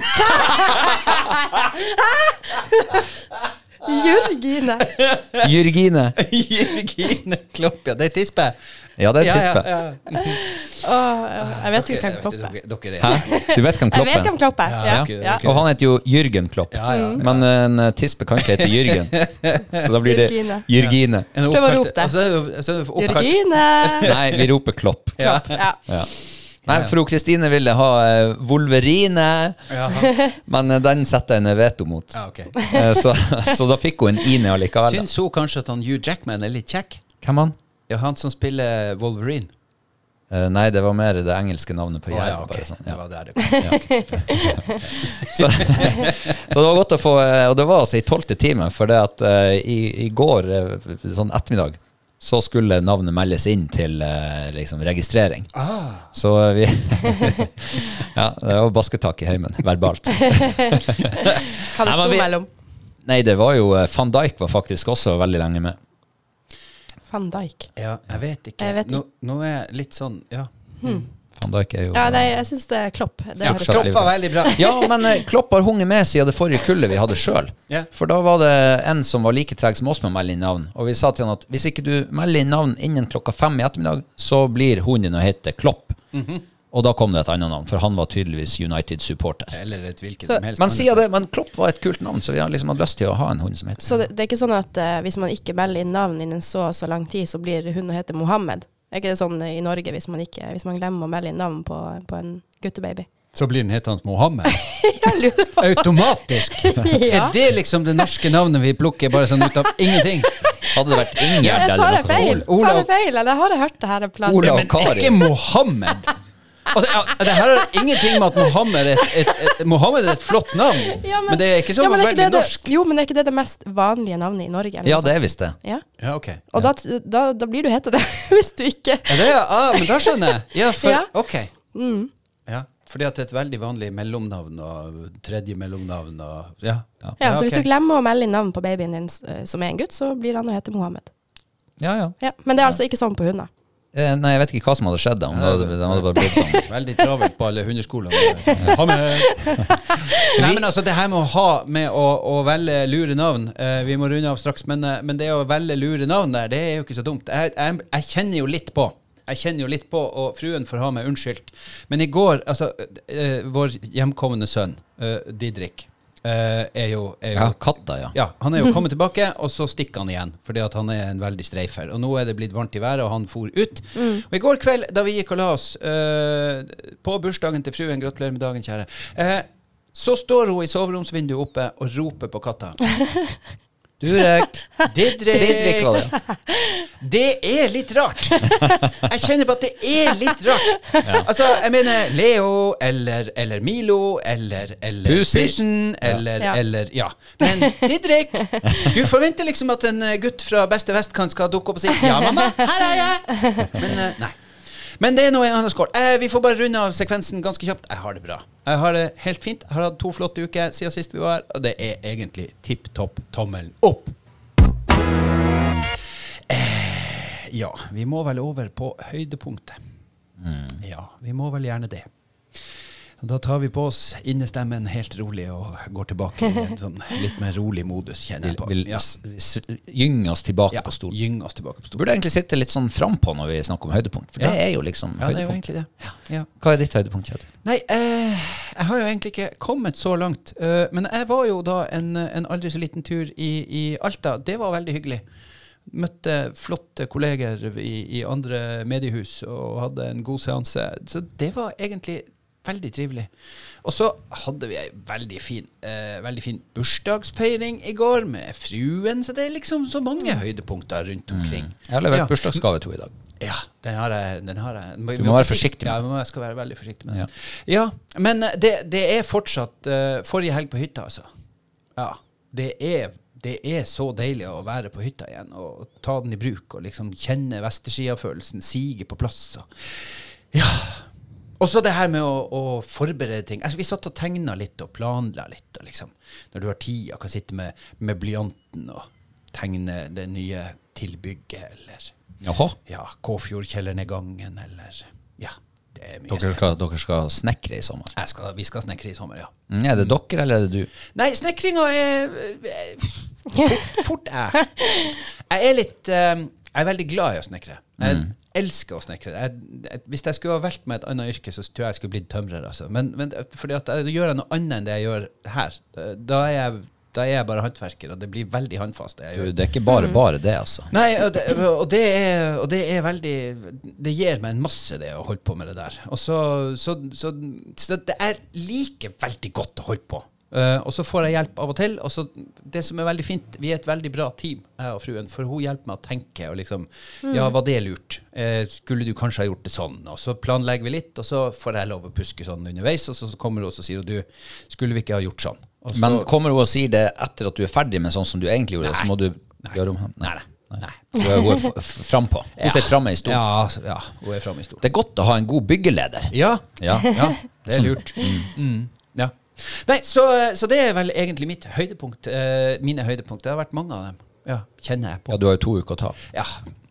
Jørgine. Jørgine! Jørgine Klopp, ja. Det er tispe. Ja, det er tispe. Ja, ja, Åh, jeg vet ikke hvem ja. Klopp er. Dere, dere er Hæ? Du vet hvem Jeg Klopp vet er? hvem Klopp er. Ja. ok, Ja. ok. Og han heter jo Jørgen Klopp. Ja, Mm. ja. Men en eh, tispe kan ikke hete Jørgen. Så da blir det Jørgine. Jørgine. En Prøv å oppkalt- rope det. Altså, altså, oppkalt- Jørgine. Nei, vi roper Klopp. Klopp. Ja. Ja. Nei, fru Kristine ville ha eh, Wolverine, Jaha. men eh, den setter jeg ned veto mot. Ja, ok. Eh, Så, så da fikk hun en Ine allikevel. da. Syns hun kanskje at han Hugh Jackman er litt kjekk? Hvem han? Ja, han som spiller Wolverine. Eh, Nei, det var mer det engelske navnet på Å, ja, jævla. ok. bare sånn, Det ja. var der det kom. Så, så det var godt å få eh, Og det var altså i tolvte time, for det at eh, i, i går, eh, sånn ettermiddag, så skulle navnet meldes inn til eh, liksom registrering. Ah, Så eh, vi Ja, det var basketak i heimen, verbalt. Hva det Nei, men sto vi- mellom. Nei, det var jo eh, Van Dijk var faktisk også veldig lenge med. Van Dijk. ja, jeg vet ikke. Jeg vet Nå, nå er jeg litt sånn Ja. Van Dijk er jo Ja, nei, jeg syns det er Klopp. Det Ja, høres Klopp. Kloppa veldig bra. Ja, men eh, Klopp har hunget med siden det forrige kullet vi hadde sjøl. Ja. For da var det en som var like treg som oss med å melde inn navn. Og vi sa til han at hvis ikke du melder inn navn innen klokka fem i ettermiddag, så blir hunden din å hete Klopp. Og da kom det et annet navn, for han var tydeligvis United-supporter. Eller et hvilket Så- som helst. Men siden det, men Klopp var et kult navn, så vi har liksom hatt lyst til å ha en hund som heter Så det, det er ikke sånn at eh, hvis man ikke melder inn navn innen så og så lang tid, så blir hun og heter Mohammed? Er ikke det sånn eh, i Norge hvis man, ikke, hvis man glemmer å melde inn navn på, på en guttebaby? Så blir den hetende Mohammed. Jeg lurer på Automatisk. Ja. Er det liksom det norske navnet vi plukker bare sånn ut av ingenting? Hadde det vært Ingjerd Jeg eller tar noe det feil, sånt. Olav- tar det feil, eller har jeg hørt det her en plass? Olav. Altså, Ja, Men Kari. ikke Mohammed. Altså, ja, det her er ingenting med at Mohammed er et, et, et, Mohammed er et flott navn, Ja, men, det er ikke så ja, men er ikke veldig det det- norsk. Jo, men er ikke det det mest vanlige navnet i Norge? eller Ja, noe det er visst det. sånt? Ja. Ja, ok. Ja, Og da, da, da blir du hete det, hvis du ikke det er, ah, men da skjønner jeg. Ja, for, Ja. Mm. ok. Ja, fordi at det er et veldig vanlig mellomnavn og tredje mellomnavn og Ja. Ja, så hvis ok. du glemmer å melde inn navn på babyen din s- eh, som er en gutt, så blir han å hete Mohammed. Ja, ja. Ja, men det er altså ikke sånn på hunder. Eh, Nei, jeg vet ikke hva som hadde skjedd da, om det hadde, det hadde bare blitt sånn. Veldig travelt på alle hundeskolene. Ha med. Nei, men altså, det her med å ha med å, å velge lure navn eh, Vi må runde av straks, men, eh, men det å velge lure navn der, det er jo ikke så dumt. Jeg, jeg, jeg kjenner jo litt på Jeg kjenner jo litt på, og fruen får ha meg unnskyldt. Men i går altså, eh, Vår hjemkomne sønn, eh, Didrik, eh, er jo, er jo Ja, katta, ja. ja, han er jo kommet tilbake, og så stikker han igjen. Fordi at han er en veldig streifer. Og nå er det blitt varmt i været, og han for ut. Og i går kveld, da vi gikk og la oss, eh, på bursdagen til fruen, gratulerer med dagen, kjære, eh, så står hun i soveromsvinduet oppe og roper på katta. Durek, Didrik, Didrik var det. det er litt rart. Jeg kjenner på at det er litt rart. Altså, jeg mener Leo eller, eller Milo eller, eller Pusi. Pusen eller, Ja. eller Ja. Men Didrik, du forventer liksom at en eh, gutt fra beste vestkant skal dukke opp og si 'ja, mamma, her er jeg'. Men eh, nei. Men det er noe i en annen skål. Eh, vi får bare runde av sekvensen ganske kjapt. Jeg har det bra. Jeg har det helt fint. Jeg har hatt to flotte uker siden sist vi var her, og det er egentlig tipp topp tommel opp. Eh, Ja, vi må vel over på høydepunktet. Mm. Ja, vi må vel gjerne det. Da tar vi på oss innestemmen helt rolig og går tilbake i en sånn litt mer rolig modus, kjenner Vil, jeg på. vil ja. s- s- gynge oss tilbake Ja, på stolen. Gyng oss tilbake på Du stolen. burde egentlig sitte litt sånn frampå når vi snakker om høydepunkt, for det Ja. er jo liksom Ja, det er jo høydepunkt. egentlig det. Ja. Hva er ditt høydepunkt, Kjetil? Nei, eh, jeg har jo egentlig ikke kommet så langt. Eh, men jeg var jo da en, en aldri så liten tur i, i Alta. Det var veldig hyggelig. Møtte flotte kolleger i, i andre mediehus og hadde en god seanse. Så det var egentlig veldig trivelig. Og så hadde vi ei veldig fin, eh, veldig fin bursdagsfeiring i går med fruen, så det er liksom så mange høydepunkter rundt omkring. Mm. Jeg har levert Ja. bursdagsgave til henne i dag. Ja, den har jeg. Den har jeg. Du må være forsiktig med med den. den. Ja, jeg skal være veldig forsiktig med den. Ja, Men eh, det, det er fortsatt eh, forrige helg på hytta, altså. Ja. Det er, det er så deilig å være på hytta igjen og ta den i bruk og liksom kjenne Vesterskia-følelsen sige på plass. Og. Ja. Og så det her med å, å forberede ting. Altså, vi satt og tegna litt og planla litt. Og liksom, når du har tida, kan sitte med, med blyanten og tegne det nye tilbygget eller Jaha. ja, Kåfjordkjelleren i gangen, eller Ja, det er mye Dere skal, dere skal snekre i sommer. Jeg skal, Vi skal snekre i sommer, ja. Mm, Er det dere, eller er det du? Nei, snekringa er eh, Fort, fort jeg. Jeg er litt eh, Jeg er veldig glad i å snekre. Jeg Mm. elsker å snekre. Jeg, jeg, hvis jeg skulle ha valgt meg et annet yrke, så tror jeg jeg skulle blitt tømrer. Altså. Men, men fordi at jeg, gjør jeg noe annet enn det jeg gjør her, eh, da er jeg, da er jeg bare håndverker, og det blir veldig håndfast. det Jeg gjør. Det er ikke bare bare det, altså. mm. Nei, og det, og, det er, og det er veldig Det gir meg en masse, det å holde på med det der. Og så, så, så, så det er like veldig godt å holde på. Eh, og så får jeg hjelp av og til. Og så det som er veldig fint, vi er et veldig bra team, jeg og fruen, for hun hjelper meg å tenke. Og liksom, ja, var det lurt? Eh, skulle du kanskje ha gjort det sånn? Og så planlegger vi litt, og så får jeg lov å puske sånn underveis. Og så kommer hun og så sier hun, du, skulle vi ikke ha gjort sånn? Og Men så, kommer hun og sier det etter at du er ferdig med sånn som du egentlig gjorde, så må du gjøre om ham? Nei. Nei. Hun er- Hun er f- f- frampå. Hun sitter framme i stolen. ja, ja, hun er framme i stolen. Det er godt å ha en god byggeleder. Ja, Ja. Ja, det er Sånn. lurt. Mm. Ja. Nei, så, så det er vel egentlig mitt høydepunkt. eh, mine høydepunkt. Det har vært mange av dem. Ja, kjenner jeg på. ja, du har jo to uker å ta. Ja.